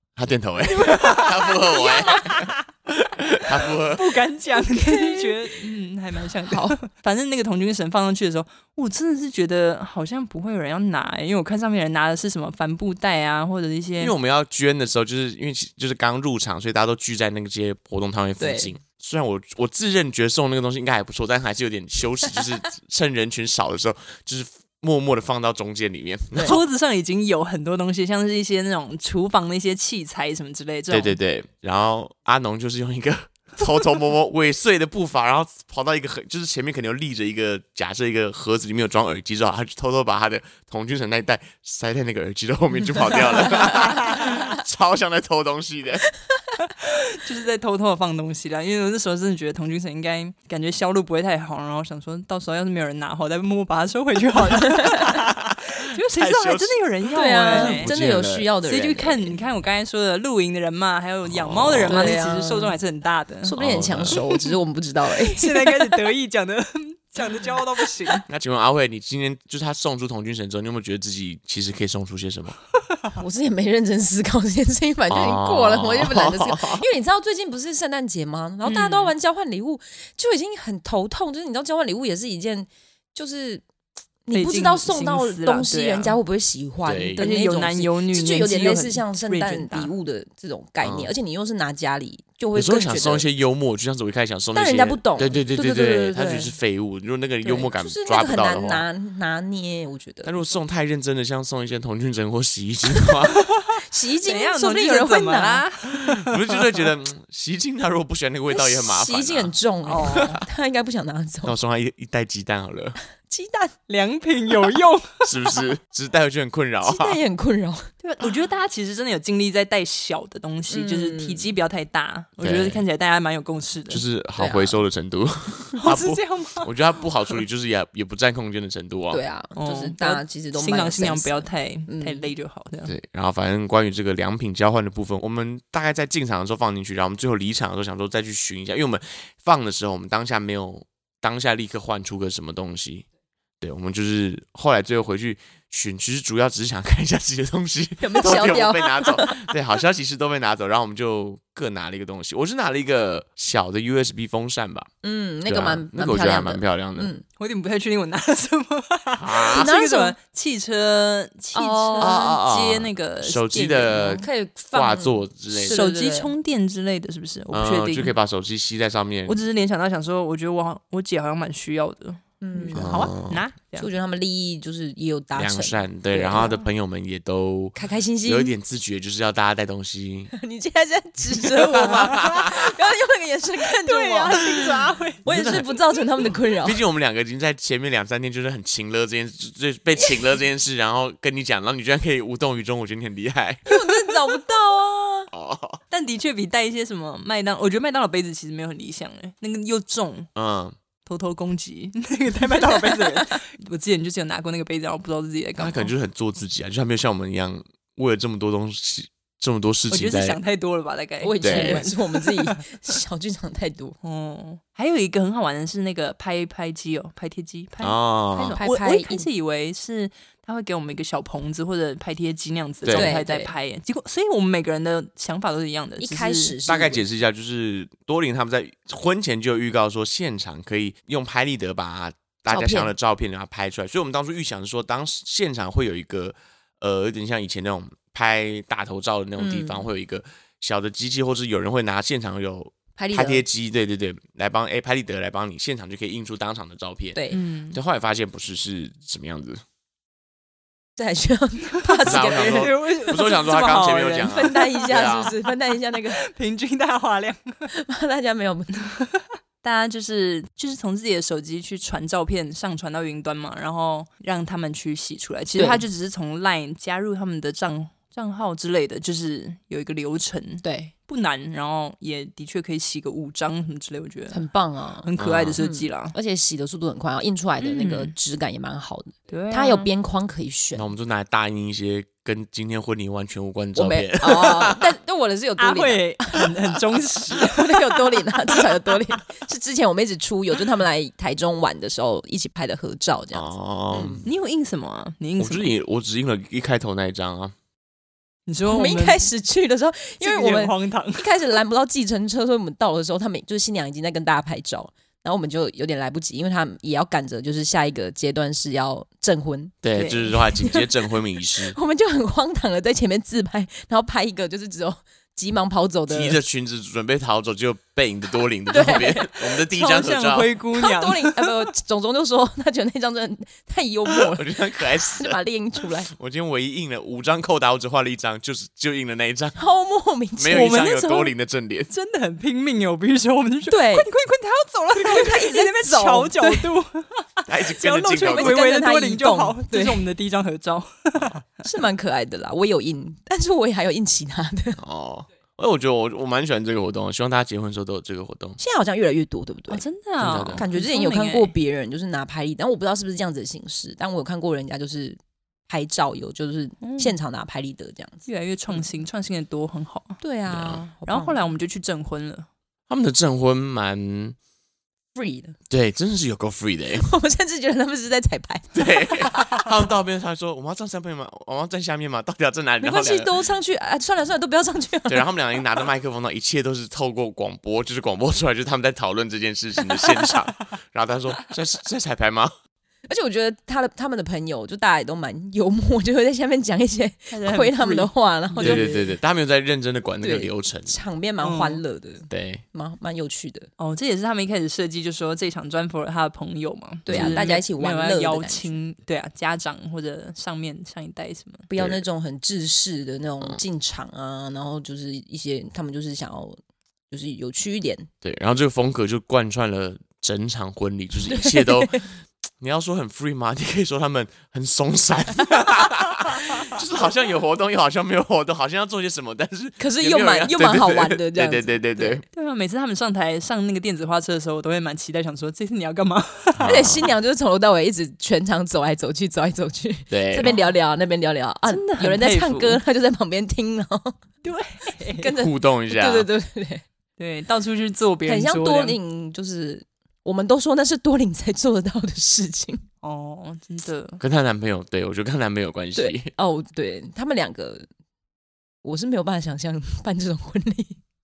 他点 头哎、他附和我哎、 他附和。不敢讲，但是 觉得嗯还蛮像的。 好，反正那个童军绳放上去的时候，我真的是觉得好像不会有人要拿、欸，因为我看上面人拿的是什么帆布袋啊，或者一因些为我们要捐的时候，就是因为其就是刚入场，所以大家都聚在那个些活动摊位附近。虽然我我自认觉得送那个东西应该还不错，但还是有点羞耻，就是趁人群少的时候，就是默默的放到中间里面。桌子上已经有很多东西，像是一些那种厨房的一些器材什么之类，这对种对对，然后阿农就是用一个 偷偷 摸摸尾碎的步伐，然后跑到一个很就是前面可能有立着一个假设一个盒子里面有装耳机之后，他就偷偷把他的童军绳那一带塞在那个耳机的后面就跑掉 了，超像在偷东西的。就是在偷偷的放东西啦。因为我那时候真的觉得童军绳应该感觉销路不会太好，然后想说到时候要是没有人拿好，再默默把它收回去 好了。结果谁知道还真的有人要对啊哎、，真的有需要的所以人，欸就看你看我刚才说的露营的人嘛，还有养猫的人嘛，那哦对其啊实受众还是很大的。说不哦定很抢手，只是我们不知道 哎。现在开始得 意讲的讲的骄傲到不 行。那请问阿慧，你今天就是他送出童军绳之后，你有没有觉得自己其实可以送出些什么？我是也没认真思考这件事情，反正就已经过了，哦我也不懒得思考。 因为你知道最近不是圣诞节吗？然后大家都嗯要玩交换礼物，就已经很头痛。就是你知道交换礼物也是一件，就是你不知道送到心思啦东西对啊人家会不会喜欢对的而且那有种男事有女，这就年有纪点又类很似像圣 range 诞很大礼物的这种概念，嗯而且你又是拿家里，就有会时候更想觉送一得。些幽默，就像是我一开始想送那些，但人家不懂对对对对对对对对他觉得是废物。如果那个幽默感对就是抓那个不很到的难话，拿拿捏，我觉但得如果送太认真的，像送一些童俊绳或洗衣机的话，洗衣机怎样？说不定农有具人会怎么拿，啦？ 不是就会觉得嗯洗衣精它如果不喜欢那个味道也很麻烦、啊。洗衣机很重哦，哦， 他应该不想拿 那走我送他一一袋鸡蛋好了， 鸡蛋。良品有用。 是不是？只是带回去很困扰鸡啊。蛋也很困扰。对吧，我觉得大家其实真的有尽力在带小的东西，嗯就是体积不要太大。我对觉得看起来大家蛮有共识的，就是好回收的程度， 它哦是不这，样吗？我觉得它不好处理，就是也也不占空间的程度啊。对啊，就是哦大家其实都蛮新有郎新娘 sense 不 要太嗯太累就好，这样。对，然后反正关于这个良品交换的部分，我们大概在进场的时候放进去，然后我们最后离场的时候想说再去寻一下，因为我们放的时候我们当下没有当下立刻换出个什么东西，对，我们就是后来最后回去寻，其实主要只是想看一下自己的东西有 没有到底消有没掉有被？拿走，对，好消息是都被拿走，然后我们就各拿了一个东西，我是拿了一个小的 USB 风扇吧，嗯，那那个蛮啊那蛮个我漂觉得还亮蛮的，漂亮的，嗯，我有点不太确定我拿了什么，啊 你是拿一个了什什么么汽车汽哦哦哦车哦接那个手机电源的吗可以挂放座之类的是。手机充电之类的，是不是？我不确嗯，定，就可以把手机吸在上面我。只是联想到想说，我觉得我好，我姐好像蛮需要的，嗯，嗯，所好哦啊，拿。这以样 我觉得他们利益就是也有达良成，善，对，对啊然后他的朋友们也都开开心心。有一点自觉，就是要大家带东西。 你现在在指责我吗？ 刚刚用那个眼神看着对啊，我，盯着阿慧，我也是不造成他们的困扰毕。竟我们两个已经在前面两三天就是很情了这件事，就是被情了这件事，然后跟你讲，然后你居然可以无动于衷，我觉得你很厉害。我真的找不到啊！哦， 但的确比带一些什么麦当，我觉得麦当劳杯子其实没有很理想哎、那个又重，嗯，偷偷攻击 那个带麦当劳杯子的人。 我之前就只有拿过那个杯子，然后不知道自己在干他嘛。可能就是很做自己啊，就是他没有像我们一样为了这么多东西、这么多事我情觉得是在想。太多了吧，大概。我也觉对得是我们自己小剧场太多。哦，还有一个很好玩的是那个拍拍机哦，拍贴机，拍、拍什哦么拍我拍我一开始以为是他会给我们一个小棚子或者拍贴机那样子的对状态对在对拍耶，结果所以我们每个人的想法都是一样的。一只是开始是大概以为解释一下，就是多林他们在婚前就有预告说，现场可以用拍立得把大家想要的照片给它拍出来，所以我们当初预想是说，当时现场会有一个呃，有点像以前那种拍大头照的那种地方，嗯会有一个小的机器，或是有人会拿现场有拍立拍贴得，机，对对对，来帮哎拍立得来帮你现场就可以印出当场的照片。对，嗯，但后来发现不是是什么样子，这还 需要 pass 给别然后人不不是我想说他刚刚前面有 讲、分啊，担一对下，啊是不是？分担一下那个，平均大化量。大家没有大家就是就是从自己的手机去传照片，上传到云端嘛，然后让他们去洗出来。其实对他就只是从 Line 加入他们的账账号之类的，就是有一个流程，对，不难，然后也的确可以洗个五张什么之类，我觉得很棒啊！很可爱的设计啦。而且洗的速度很快，然后印出来的那个嗯质感也蛮好的。对啊、它有边框可以选那。我们就拿来大印一些跟今天婚礼完全无关的我照没片。哦， 但但我的是有多阿领慧很很忠 实，啊， 我的有多领啊，至少有多领。是之前我们一直出游，就他们来台中玩的时候一起拍的合照，这样子。哦，你有印什么啊？你印我什只么？印我只印了一开头那一张啊，你说我们一开始去的时候，因为这我个有点们荒唐，一开始拦不到计程车，所以我们到的时候，他们就是新娘已经在跟大家拍照，然后我们就有点来不及，因为他们也要赶着，就是下一个阶段是要证 婚，，对，对就是的话紧接证婚礼仪式我们就很荒唐的在前面自拍，然后拍一个就是只有急忙跑走的，提着裙子准备逃走，就背影的多领的照片，我们的第一张合超像照，灰姑娘 然后，多林呃不，总总就说他觉得那张真的太幽默了我，觉得很可爱他死就了。把列印出来，我今天唯一印了五张扣打，我只画了一张，就是就印了那一张，超莫名其没妙。有我一们张那有时候多林的正脸。真的很拼命哦，我必须说，我们就说，对快点快点快点，他要走了，他一直在那边 走调角度，他一直只要跟着露出镜头我走们微微的多领就好跟着他移动。这是对我们的第一张合照，是蛮可爱的啦，我有印，但是我也还有印其他的。哦。哎，我觉得我我蛮喜欢这个活动的，希望大家结婚的时候都有这个活动。 现在好像越来越多，对不对？哦真的啊真的真的感觉之前有看过别人就是拿拍立，但我不知道是不是这样子的形式，但我有看过人家就是拍照有就是现场拿拍立得这样子。欸越来越创新，创新的多，很好。对对啊啊，好棒然后后来我们就去证婚了，他们的证婚蛮 free 的，对，真的是有够 free 的耶。 欸我们甚至觉得他们是在彩排，对，他们到边他说：“我们要站上面吗？我们要站下面吗？到底要站哪里？”没然后关系，两个都上去啊，算了算了，都不要上去了。对，然后他们两个人拿着麦克风呢，一切都是透过广播，就是广播出来，就是他们在讨论这件事情的现场。然后他说：“在在彩排吗？”而且我觉得他的他们的朋友就大家也都蛮幽默，就会在下面讲一些亏他们的话，然后对就对对对，他没有在认真的管那个对流程。场面嗯蛮欢乐的，对，蛮蛮有趣的。哦，这也是他们一开始设计，就说这场专 for 他的朋友嘛，对啊就是大家一起玩没有乐要的邀感觉请，对啊，家长或者上面上一代什么，不要对那种很制式的那种嗯进场啊，然后就是一些他们就是想要就是有趣一点，对，然后这个风格就贯穿了整场婚礼，就是一切都，你要说很 free 吗？你可以说他们很松散，就是好像有活动，又好像没有活动，好像要做些什么，但是可是也又没有人蛮要又蛮对对好对玩的这对样对子对对对，对啊，每次他们上台上那个电子花车的时候，我都会蛮期待，想说这次你要干嘛？ 而且啊新娘就是从头到尾一直全场走来走去，走来走去，对啊这边聊聊，那边聊聊啊真的，很有人在佩唱服歌，他就在旁边听，然后跟着，互动一下，啊对对对对对。对，到处去坐别人很像桌多这样领，就是我们都说那是多领才做得到的事情。哦，真的，跟她男朋友，对我觉得跟她男朋友有关系，对， 哦，对他们两个，我是没有办法想象办这种婚 礼，